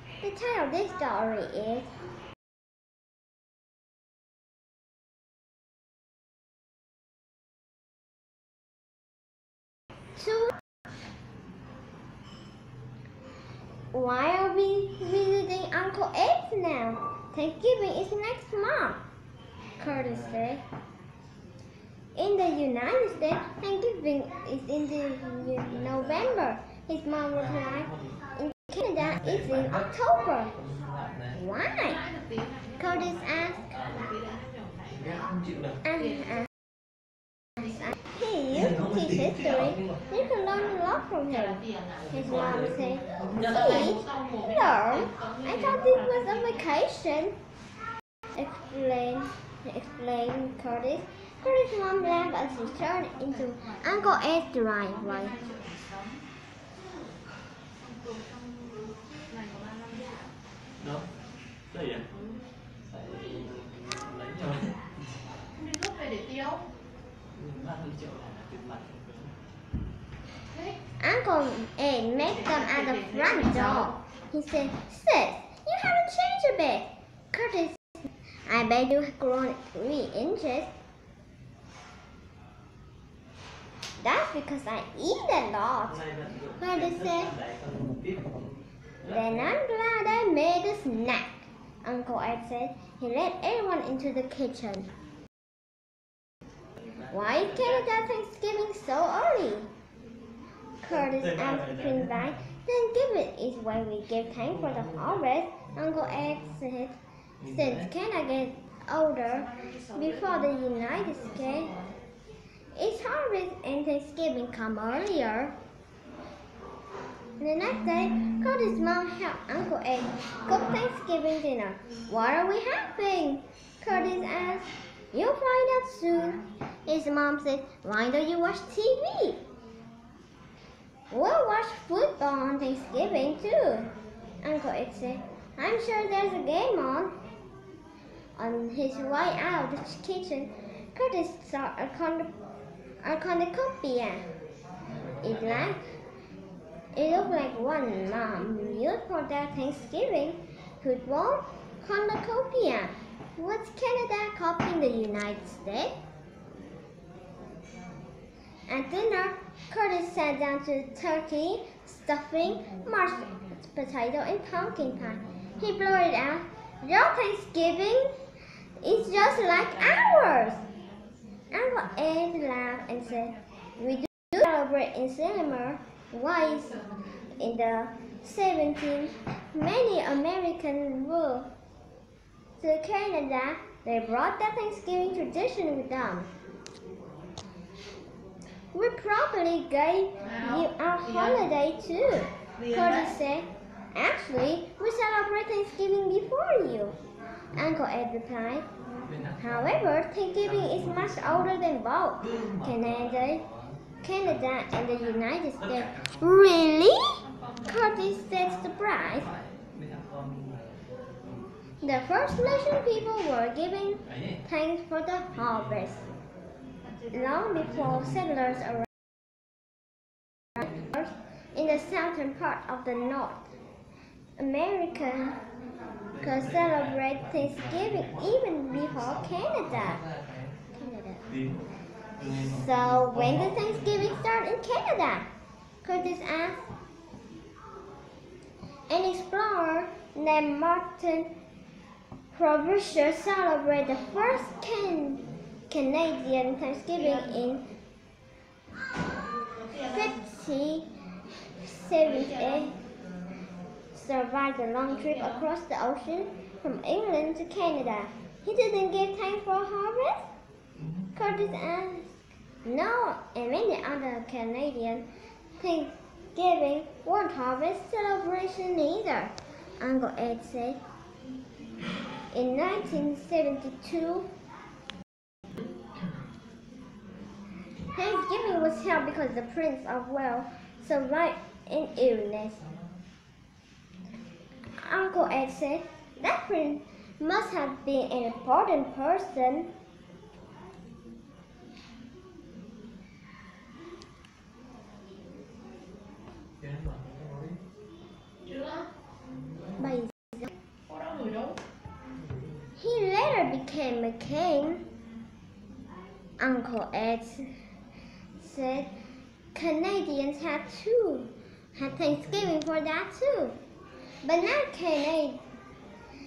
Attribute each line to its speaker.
Speaker 1: The title of this story is Two. Why are we visiting Uncle Ed now? Thanksgiving is next month, Curtis said. In the United States, Thanksgiving is in the November. His mom replied. In Canada, it's in October. Why? Curtis asked. And. He used teach history. You can learn a lot from him. His mom said, See, learn. I thought this was a vacation. Explain, explain Curtis. Curtis' mom laughed as she turned into Uncle Ed's driveway.
Speaker 2: Đâu? Vậy? Phải lấy nhau
Speaker 3: Mình rút về để tiêu
Speaker 2: ba mươi triệu là tiền mặt
Speaker 1: Uncle Ed met them at the front door. He said, Sis, you haven't changed a bit. Curtis, I bet you have grown three inches. That's because I eat a lot.
Speaker 2: Còn một tiếp
Speaker 1: Then I'm glad I made a snack. Uncle Ed said. He led everyone into the kitchen. Why is Canada Thanksgiving so early? Curtis asked Greenback. Thanksgiving is when we give thanks for the harvest, Uncle Ed said. Since Canada gets older before the United States, its harvest and Thanksgiving come earlier. The next day, Curtis' mom helped Uncle Ed cook Thanksgiving dinner. What are we having? Curtis asked. You'll find out soon. His mom said, Why don't you watch TV? We'll watch football on Thanksgiving too. Uncle Ed said, I'm sure there's a game on. On his way out of the kitchen, Curtis saw a, con- a cornucopia. It like it looked like one mom used for their Thanksgiving football cornucopia. What's Canada copying the United States? At dinner, Curtis sat down to turkey, stuffing, mashed potato, and pumpkin pie. He blurted out, Your Thanksgiving is just like ours. Uncle Ed laughed and said, We do celebrate in similar ways. In the 17th, many Americans moved to Canada. They brought their Thanksgiving tradition with them. We probably gave you our holiday too, Curtis said. Actually, we celebrate Thanksgiving before you, Uncle Ed replied. However, Thanksgiving is much older than both Canada, Canada and the United States. Really? Curtis said surprised. The First Nation people were giving thanks for the harvest. Long before settlers arrived in the southern part of the North, America could celebrate Thanksgiving even before Canada. Canada. So when did Thanksgiving start in Canada? Curtis asked. An explorer named Martin Frobisher celebrated the first can- Canadian Thanksgiving in 1578. Survived a long oh, trip across the ocean from England to Canada. He didn't give time for harvest? Curtis asked. No, and many other Canadian Thanksgiving weren't harvest celebration either, Uncle Ed said. In 1972, Thanksgiving was held because the Prince of Wales survived an illness. Uncle Ed said, That prince must have been an important person. He later became a king. Uncle Ed said Canadians had too had Thanksgiving for that too. But not Canada.